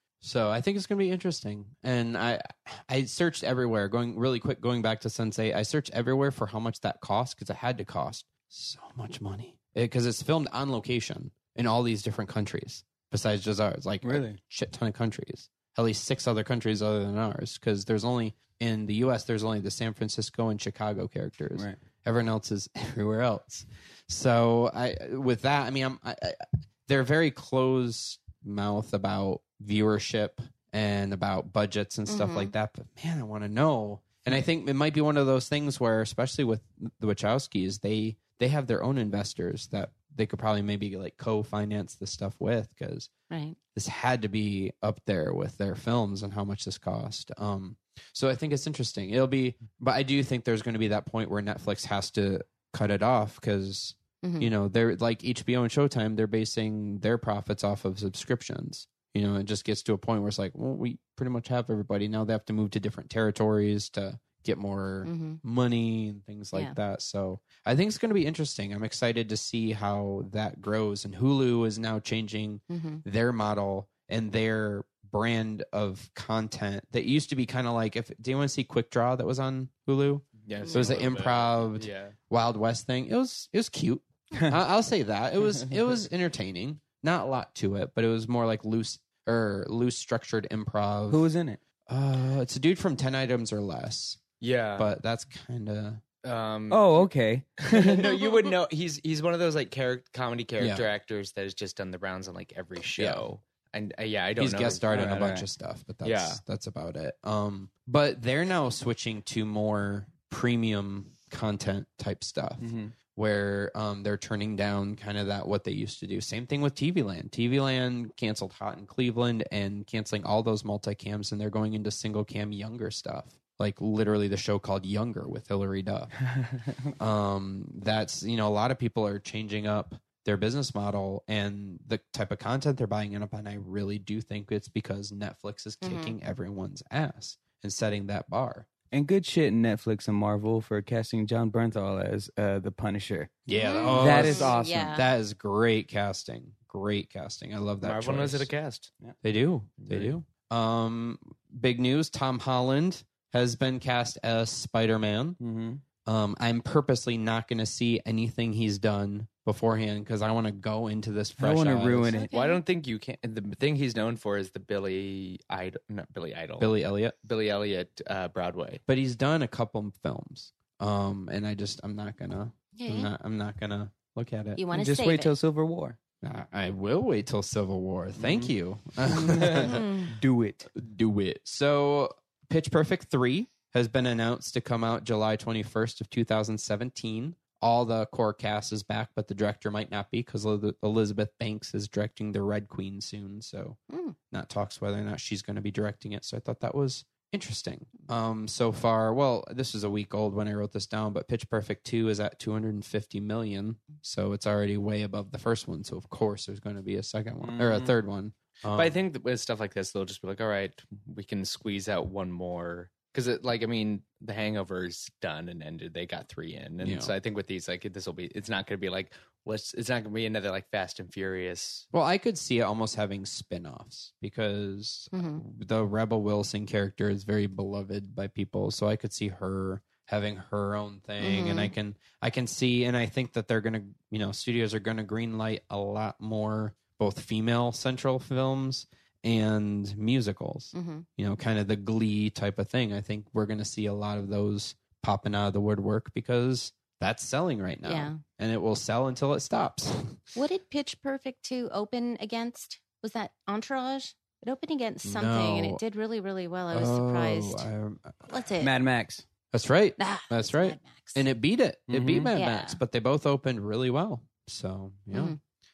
So I think it's going to be interesting. And I I searched everywhere, going really quick, going back to Sensei. I searched everywhere for how much that cost because it had to cost so much money because it's filmed on location in all these different countries besides just ours, like a Really? shit ton of countries, at least six other countries other than ours. Because there's only in the U.S. there's only the San Francisco and Chicago characters. Right. Everyone else is everywhere else. So I with that, I mean, I'm, I, I, they're very close mouth about viewership and about budgets and stuff like that. But man, I want to know. And I think it might be one of those things where, especially with the Wachowskis, they they have their own investors that they could probably maybe like co-finance this stuff with because Right. this had to be up there with their films and how much this cost. Um, so I think it's interesting. It'll be, but I do think there's going to be that point where Netflix has to cut it off because Mhm. you know they're like HBO and Showtime. They're basing their profits off of subscriptions. You know, it just gets to a point where it's like, well, we pretty much have everybody now. They have to move to different territories to get more Mhm. money and things like Yeah. that. So I think it's going to be interesting. I'm excited to see how that grows. And Hulu is now changing hmm their model and their brand of content that used to be kind of like if do you want to see quick draw that was on hulu Yeah. so it was an improv Yeah. wild west thing it was it was cute I, i'll say that it was it was entertaining not a lot to it but it was more like loose or loose structured improv Who was in it? uh it's a dude from 10 items or less Yeah. but that's kind of um, Oh, okay. no, you would know. He's he's one of those like character comedy character Yeah. actors that has just done the rounds on like every show. And uh, yeah, I don't. he's know. guest starred on a Alright, bunch alright. of stuff, but that's Yeah. that's about it. Um, but they're now switching to more premium content type stuff Mm-hmm. Mm-hmm. where um, they're turning down kind of that what they used to do. Same thing with TV Land. TV Land canceled Hot in Cleveland and canceling all those multicams, and they're going into single cam younger stuff. Like literally the show called Younger with Hilary Duff. um, that's you know a lot of people are changing up their business model and the type of content they're buying in up and I really do think it's because Netflix is kicking everyone's ass and setting that bar. And good shit Netflix and Marvel for casting John Bernthal as uh, the Punisher. Yeah, That is awesome. Yeah. That is great casting. great casting. I love that. Marvel knows how choice. to cast. They do. They do. Um, big news: Tom Holland has been cast as Spider Man. Mm-hmm. Um, I'm purposely not going to see anything he's done beforehand because I want to go into this fresh. I want to eyes. ruin it. Well, I don't think you can. The thing he's known for is the Billy Idol, not Billy Idol, Billy Elliot, Billy Elliot uh, Broadway. but he's done a couple films. Um, and I just I'm not gonna I'm not I'm not gonna look at it. Mm-hmm. You want to Just save wait it. till Silver War. I- I will wait till Civil War. Thank you. Do it. do it. So, Pitch Perfect 3 has been announced to come out July 21st of 2017. All the core cast is back, but the director might not be because Elizabeth Banks is directing The Red Queen soon. So, Mm. not talks whether or not she's going to be directing it. So, I thought that was interesting. Um, so far, well, this is a week old when I wrote this down, but Pitch Perfect 2 is at 250 million. So, it's already way above the first one. So, of course, there's going to be a second one or a Mhm. third one. Um, But I think that with stuff like this, they'll just be like, "All right, we can squeeze out one more." Because it, like, I mean, The Hangover's done and ended. They got three in, and Yeah. so I think with these, like, this will be. It's not going to be like let's. It's not going to be another like Fast and Furious. Well, I could see it almost having spin-offs because Mm-hmm. the Rebel Wilson character is very beloved by people, so I could see her having her own thing and I Mm-hmm. can I can see and I think that they're going to, you know, studios are going to greenlight a lot more both female central films and musicals. hmm You know, kind of the glee type of thing. I think we're going to see a lot of those popping out of the woodwork because that's selling right now. Yeah. And it will sell until it stops. What did Pitch Perfect 2 open against? Was that Entourage? It opened against something and No. it did really, really well. I was Oh, surprised. I- What's it? Mad Max. That's right. Ah, That's it's right. Mad Max. And it beat it. It beat Mhm. Mad Yeah. Max, but they both opened really well. So yeah, Mhm.